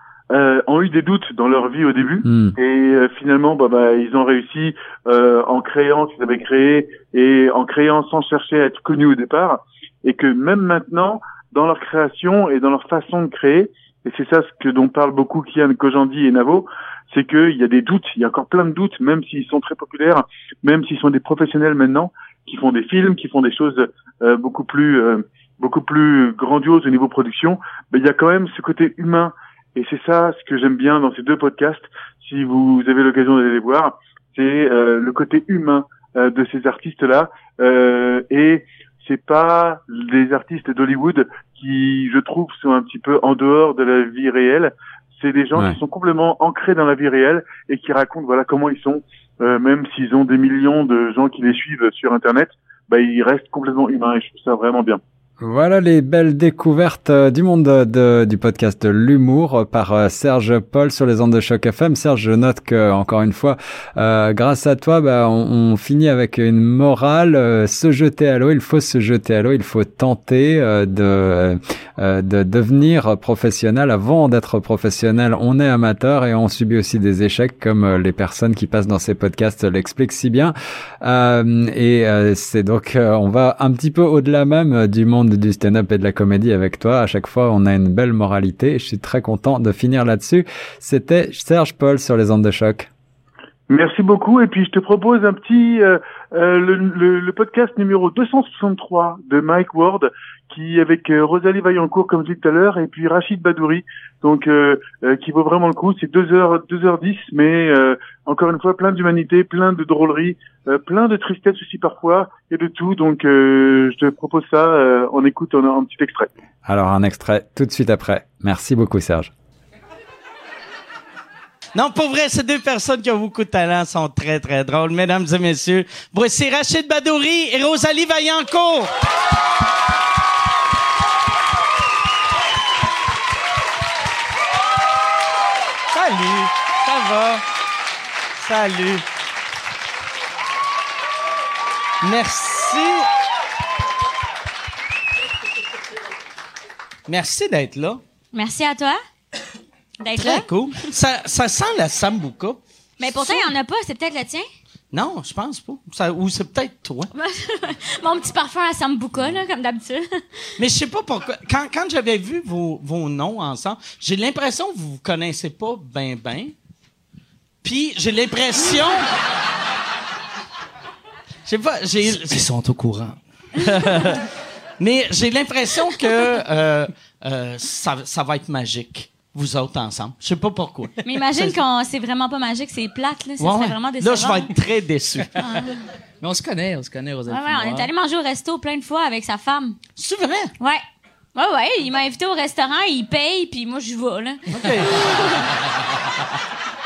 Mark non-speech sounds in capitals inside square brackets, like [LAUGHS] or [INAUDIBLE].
euh, ont eu des doutes dans leur vie au début hmm. et euh, finalement bah, bah, ils ont réussi euh, en créant ce qu'ils avaient créé et en créant sans chercher à être connus au départ et que même maintenant dans leur création et dans leur façon de créer et c'est ça ce que dont parle beaucoup Kian Kojandi et Navo c'est qu'il y a des doutes, il y a encore plein de doutes, même s'ils sont très populaires, même s'ils sont des professionnels maintenant, qui font des films, qui font des choses euh, beaucoup plus euh, beaucoup plus grandioses au niveau production, mais il y a quand même ce côté humain. Et c'est ça ce que j'aime bien dans ces deux podcasts. Si vous avez l'occasion d'aller les voir, c'est euh, le côté humain de ces artistes-là et c'est pas les artistes d'Hollywood qui, je trouve, sont un petit peu en dehors de la vie réelle. C'est des gens Ouais. qui sont complètement ancrés dans la vie réelle et qui racontent voilà comment ils sont, euh, même s'ils ont des millions de gens qui les suivent sur Internet, bah ils restent complètement humains et je trouve ça vraiment bien. Voilà les belles découvertes euh, du monde de- de- du podcast de l'humour euh, par euh, Serge Paul sur les ondes de choc FM. Serge, je note que encore une fois, grâce à toi, bah, on, finit avec une morale se jeter à l'eau. Il faut se jeter à l'eau. Il faut tenter de de devenir professionnel avant d'être professionnel. On est amateur et on subit aussi des échecs, comme les personnes qui passent dans ces podcasts l'expliquent si bien. Et c'est donc, on va un petit peu au-delà même du monde du stand-up et de la comédie avec toi. À chaque fois, on a une belle moralité. Je suis très content de finir là-dessus. C'était Serge Paul sur les ondes de choc. Merci beaucoup. Et puis je te propose un petit euh, euh, le, le- le podcast numéro 263 de Mike Ward, qui avec euh, Rosalie Vaillancourt comme je disais tout à l'heure, et puis Rachid Badouri, donc euh, qui vaut vraiment le coup. C'est deux heures, deux heures dix, mais encore une fois plein d'humanité, plein de drôlerie, plein de tristesse aussi parfois et de tout. Donc je te propose ça. on écoute un, un petit extrait. Alors, un extrait tout de suite après. Merci beaucoup, Serge. Non, pour vrai, ces deux personnes qui ont beaucoup de talent sont très, très drôles. Mesdames et messieurs, voici Rachid Badouri et Rosalie Vaillancourt. Salut, ça va? Salut. Merci. Merci d'être là. Merci à toi d'être là. Très cool. Ça, ça sent la sambuca. Mais pourtant, il n'y en a pas. C'est peut-être le tien? Non, je pense pas. Ça- ou c'est peut-être toi. [LAUGHS] Mon petit parfum à Sambuca, là, comme d'habitude. [LAUGHS] Mais je sais pas pourquoi. Quand, quand j'avais vu vos, vos noms ensemble, j'ai l'impression que vous vous connaissez pas ben ben. Puis j'ai l'impression. [LAUGHS] Je sais pas, j'ai. Ils sont au courant. Mais j'ai l'impression que euh, euh, ça, ça va être magique, vous autres ensemble. Je sais pas pourquoi. [LAUGHS] Mais imagine qu'on c'est vraiment pas magique, c'est plate, là. Ça Ouais, serait ouais. vraiment Là, décevant. je vais être très déçu. [LAUGHS] Mais on se connaît, on se connaît, Rosalie. Ouais, ouais, on est allé manger au resto plein de fois avec sa femme. C'est vrai? Ouais. Ouais, ouais, il m'a invité au restaurant, il paye, puis moi, je vais, là. [LAUGHS]